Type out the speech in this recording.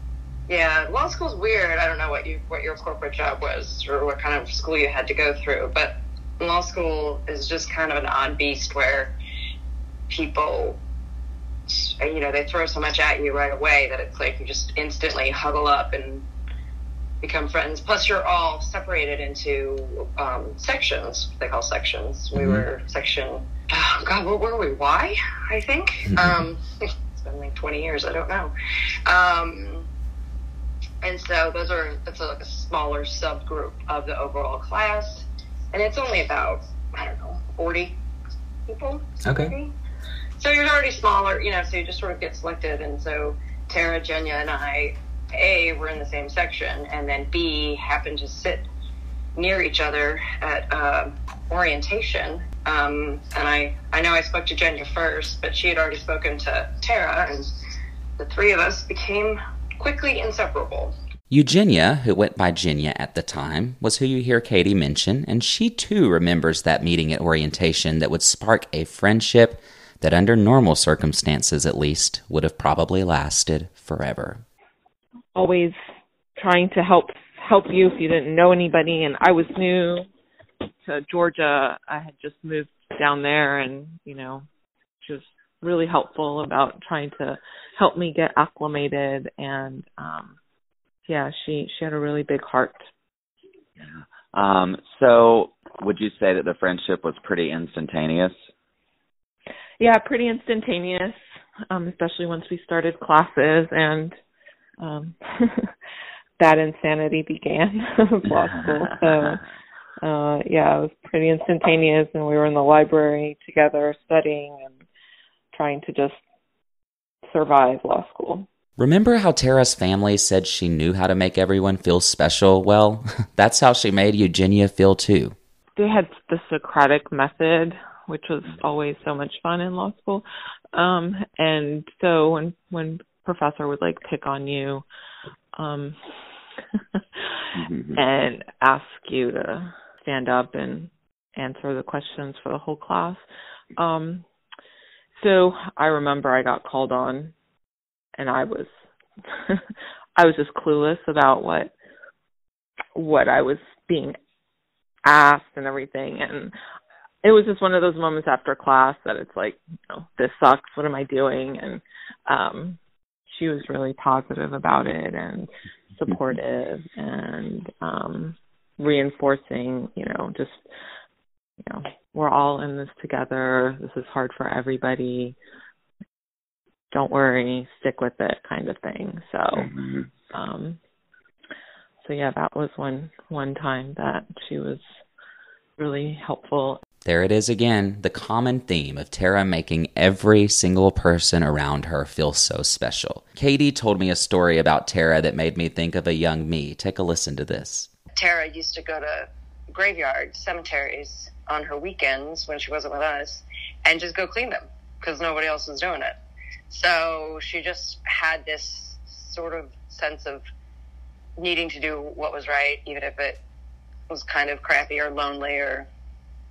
Yeah, law school's weird. I don't know what you what your corporate job was or what kind of school you had to go through, but law school is just kind of an odd beast where people you know they throw so much at you right away that it's like you just instantly huddle up and become friends. Plus, you're all separated into um, sections. They call sections. We mm-hmm. were section. Oh God, what were we? Why? I think. Mm-hmm. Um, it's been like 20 years. I don't know. Um, and so those are that's like a smaller subgroup of the overall class, and it's only about I don't know 40 people. Okay. Maybe. So you're already smaller, you know. So you just sort of get selected, and so Tara, Jenya, and I a, we're in the same section, and then B, happened to sit near each other at uh, orientation. Um, and I, I know I spoke to Jenya first, but she had already spoken to Tara, and the three of us became quickly inseparable. Eugenia, who went by Jenya at the time, was who you hear Katie mention, and she too remembers that meeting at orientation that would spark a friendship that, under normal circumstances at least, would have probably lasted forever always trying to help help you if you didn't know anybody and I was new to Georgia. I had just moved down there and, you know, just really helpful about trying to help me get acclimated and um yeah, she she had a really big heart. Yeah. Um so would you say that the friendship was pretty instantaneous? Yeah, pretty instantaneous. Um especially once we started classes and um that insanity began of law school. So uh yeah, it was pretty instantaneous and we were in the library together studying and trying to just survive law school. Remember how Tara's family said she knew how to make everyone feel special? Well, that's how she made Eugenia feel too. They had the Socratic method, which was always so much fun in law school. Um and so when when professor would like pick on you um mm-hmm. and ask you to stand up and answer the questions for the whole class. Um so I remember I got called on and I was I was just clueless about what what I was being asked and everything and it was just one of those moments after class that it's like, you know, this sucks, what am I doing? And um she was really positive about it and supportive and um reinforcing, you know, just you know, we're all in this together. This is hard for everybody. Don't worry, stick with it kind of thing. So mm-hmm. um so yeah, that was one one time that she was really helpful there it is again, the common theme of Tara making every single person around her feel so special. Katie told me a story about Tara that made me think of a young me. Take a listen to this. Tara used to go to graveyards, cemeteries on her weekends when she wasn't with us and just go clean them because nobody else was doing it. So she just had this sort of sense of needing to do what was right, even if it was kind of crappy or lonely or